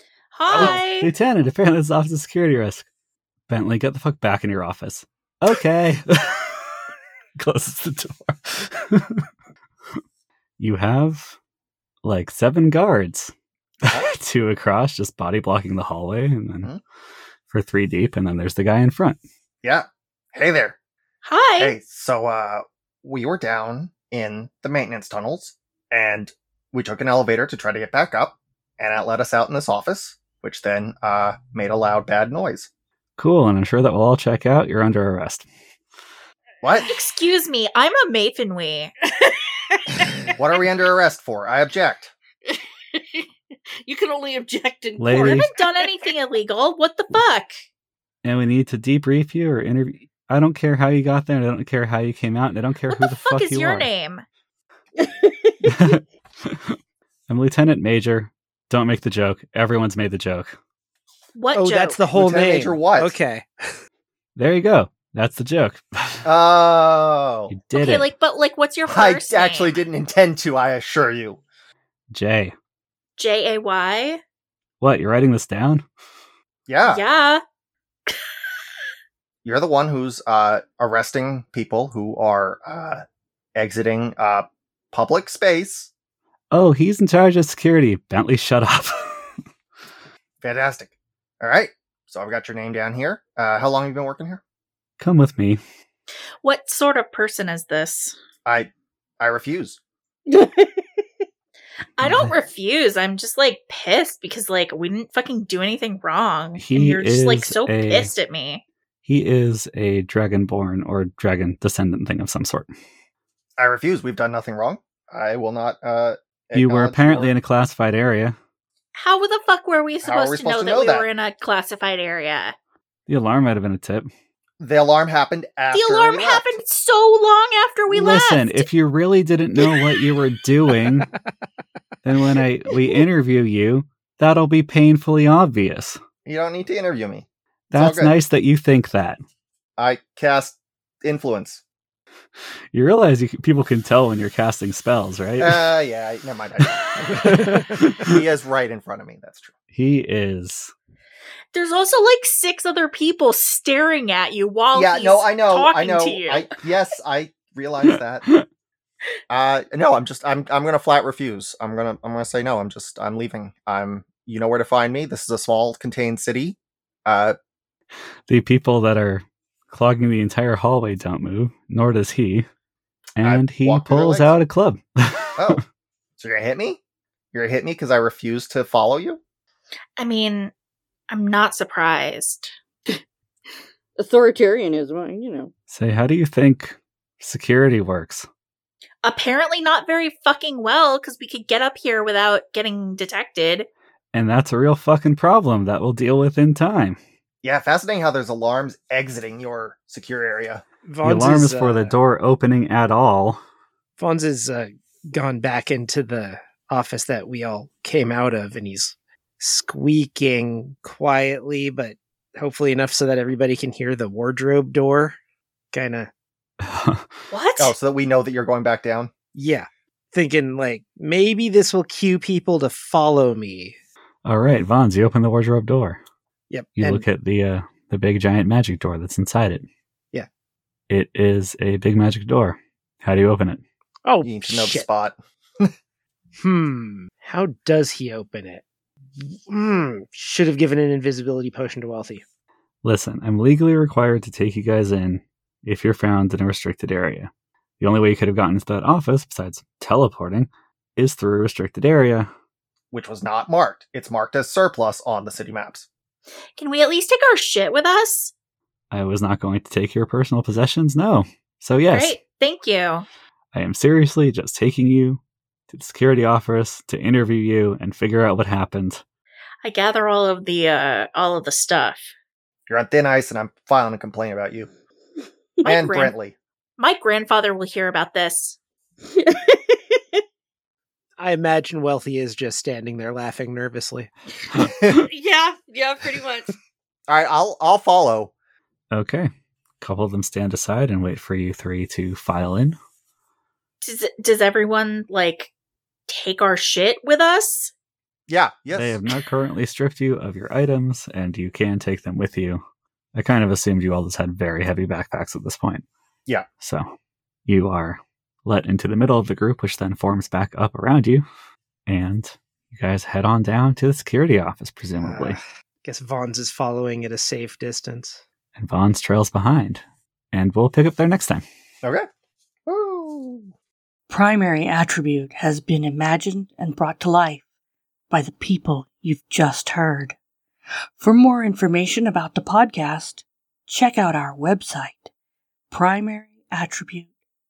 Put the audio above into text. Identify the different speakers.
Speaker 1: Hi.
Speaker 2: Lieutenant, apparently this is office of security risk. Bentley, get the fuck back in your office. Okay. Closes the door. you have like seven guards. Two across, just body blocking the hallway, and then
Speaker 3: Hmm.
Speaker 2: for three deep, and then there's the guy in front.
Speaker 3: Yeah. Hey there.
Speaker 1: Hi.
Speaker 3: Hey, so uh we were down in the maintenance tunnels and we took an elevator to try to get back up and it let us out in this office, which then uh made a loud bad noise.
Speaker 2: Cool, and I'm sure that we'll all check out. You're under arrest.
Speaker 3: What?
Speaker 1: Excuse me, I'm a Mapinwee.
Speaker 3: what are we under arrest for? I object.
Speaker 4: you can only object in
Speaker 2: Lady.
Speaker 1: I
Speaker 4: court.
Speaker 1: haven't done anything illegal. What the fuck?
Speaker 2: And we need to debrief you or interview. I don't care how you got there, and I don't care how you came out, and I don't care
Speaker 1: What
Speaker 2: who
Speaker 1: the,
Speaker 2: the
Speaker 1: fuck, is
Speaker 2: you
Speaker 1: your
Speaker 2: are.
Speaker 1: name?
Speaker 2: I'm Lieutenant Major. Don't make the joke. Everyone's made the joke.
Speaker 1: What
Speaker 5: oh,
Speaker 1: joke?
Speaker 5: that's the whole
Speaker 3: Lieutenant
Speaker 5: name.
Speaker 3: Major what?
Speaker 5: Okay.
Speaker 2: There you go. That's the joke.
Speaker 3: Oh.
Speaker 2: you did
Speaker 1: okay,
Speaker 2: it.
Speaker 1: like, but like, what's your
Speaker 3: I
Speaker 1: first
Speaker 3: actually
Speaker 1: name?
Speaker 3: didn't intend to, I assure you.
Speaker 2: Jay,
Speaker 1: J A Y.
Speaker 2: what? You're writing this down?
Speaker 3: Yeah.
Speaker 1: Yeah.
Speaker 3: You're the one who's uh arresting people who are uh exiting uh public space.
Speaker 2: Oh, he's in charge of security. Bentley, shut up.
Speaker 3: Fantastic. All right. So I've got your name down here. Uh, how long have you been working here?
Speaker 2: Come with me.
Speaker 1: What sort of person is this?
Speaker 3: I I refuse.
Speaker 1: I don't refuse. I'm just like pissed because like we didn't fucking do anything wrong. and
Speaker 2: He
Speaker 1: you're just like
Speaker 2: is
Speaker 1: so
Speaker 2: a-
Speaker 1: pissed at me.
Speaker 2: He is a dragonborn or dragon descendant thing of some sort.
Speaker 3: I refuse. We've done nothing wrong. I will not. Uh,
Speaker 2: You were
Speaker 3: acknowledge
Speaker 2: apparently
Speaker 3: your-
Speaker 2: in a classified area.
Speaker 1: How the fuck were we
Speaker 3: How are
Speaker 1: supposed,
Speaker 3: we
Speaker 1: to, know
Speaker 3: supposed to
Speaker 1: that
Speaker 3: know
Speaker 1: we
Speaker 3: that?
Speaker 1: were in a classified area?
Speaker 2: The alarm might have been a tip.
Speaker 3: the alarm happened after
Speaker 1: the alarm
Speaker 3: we left.
Speaker 1: happened so long after we
Speaker 2: Listen,
Speaker 1: left.
Speaker 2: if you really didn't know what you were doing, then when I we interview you, that'll be painfully obvious.
Speaker 3: You don't need to interview me. all
Speaker 2: That's
Speaker 3: good.
Speaker 2: nice that you think that.
Speaker 3: I cast influence.
Speaker 2: You realize you, c- people can tell when you're casting spells, right?
Speaker 3: Uh, yeah. I- Never mind. I- he is right in front of me. That's true.
Speaker 2: he is.
Speaker 1: There's also like six other people staring at you while
Speaker 3: yeah.
Speaker 1: he's
Speaker 3: No, I know. I
Speaker 1: talking
Speaker 3: know.
Speaker 1: to you.
Speaker 3: I yes. I realize that. Uh, no, I'm just. I'm. I'm gonna flat refuse. I'm gonna. I'm gonna say no. I'm just. I'm leaving. I'm. You know where to find me. This is a small, contained city. Uh,
Speaker 2: the people that are clogging the entire hallway don't move, nor does he. And he
Speaker 3: walked through their legs.
Speaker 2: pulls out a club.
Speaker 3: oh. so you're gonna hit me? You're gonna hit me because I refuse to follow you?
Speaker 1: I mean, I'm not surprised.
Speaker 4: Authoritarianism, you know.
Speaker 2: Say, how do you think security works?
Speaker 1: Apparently, not very fucking well because we could get up here without getting detected.
Speaker 2: And that's a real fucking problem that we'll deal with in time.
Speaker 3: Yeah. Fascinating how there's alarms exiting your secure area.
Speaker 2: The
Speaker 5: Vaughn's
Speaker 2: alarm
Speaker 5: is,
Speaker 2: is for the
Speaker 5: uh,
Speaker 2: door opening at all.
Speaker 5: Fonz has uh, gone back into the office that we all came out of, and he's squeaking quietly, but hopefully enough so that everybody can hear the wardrobe door. Kind of,
Speaker 1: What?
Speaker 3: Oh, so that we know that you're going back down.
Speaker 5: yeah, thinking like maybe this will cue people to follow me.
Speaker 2: all right, Vons, you open the wardrobe door.
Speaker 5: Yep.
Speaker 2: You
Speaker 5: and
Speaker 2: look at the uh, the big giant magic door that's inside it.
Speaker 5: Yeah.
Speaker 2: It is a big magic door. How do you open it?
Speaker 5: oh,
Speaker 3: You need to know the
Speaker 5: shit.
Speaker 3: spot.
Speaker 5: Hmm. How does he open it? Hmm. Should have given an invisibility potion to Wealthy.
Speaker 2: Listen, I'm legally required to take you guys in if you're found in a restricted area. The only way you could have gotten into that office, besides teleporting, is through a restricted area.
Speaker 3: which was not marked. It's marked as surplus on the city maps.
Speaker 1: Can we at least take our shit with us?
Speaker 2: I was not going to take your personal possessions, no. So, yes,
Speaker 1: Great. Thank you.
Speaker 2: I am seriously just taking you to the security office to interview you and figure out what happened.
Speaker 1: I gather all of the uh all of the stuff.
Speaker 3: You're on thin ice, and I'm filing a complaint about you
Speaker 1: My
Speaker 3: and
Speaker 1: gran-
Speaker 3: Brentley.
Speaker 1: My grandfather will hear about this.
Speaker 5: I imagine Wealthy is just standing there laughing nervously.
Speaker 4: yeah, yeah, pretty much.
Speaker 3: All right, I'll I'll follow.
Speaker 2: Okay. Couple of them stand aside and wait for you three to file in.
Speaker 1: Does does everyone like take our shit with us?
Speaker 3: Yeah, yes.
Speaker 2: They have not currently stripped you of your items, and you can take them with you. I kind of assumed you all just had very heavy backpacks at this point.
Speaker 3: Yeah.
Speaker 2: So you are let into the middle of the group, which then forms back up around you, and you guys head on down to the security office, presumably.
Speaker 3: Uh.
Speaker 5: Ah, guess Vaughn's is following at a safe distance.
Speaker 2: And Vaughn's trails behind. And we'll pick up there next time.
Speaker 3: Okay. Woo.
Speaker 6: primary attribute has been imagined and brought to life by the people you've just heard. For more information about the podcast, check out our website, primaryattribute.com.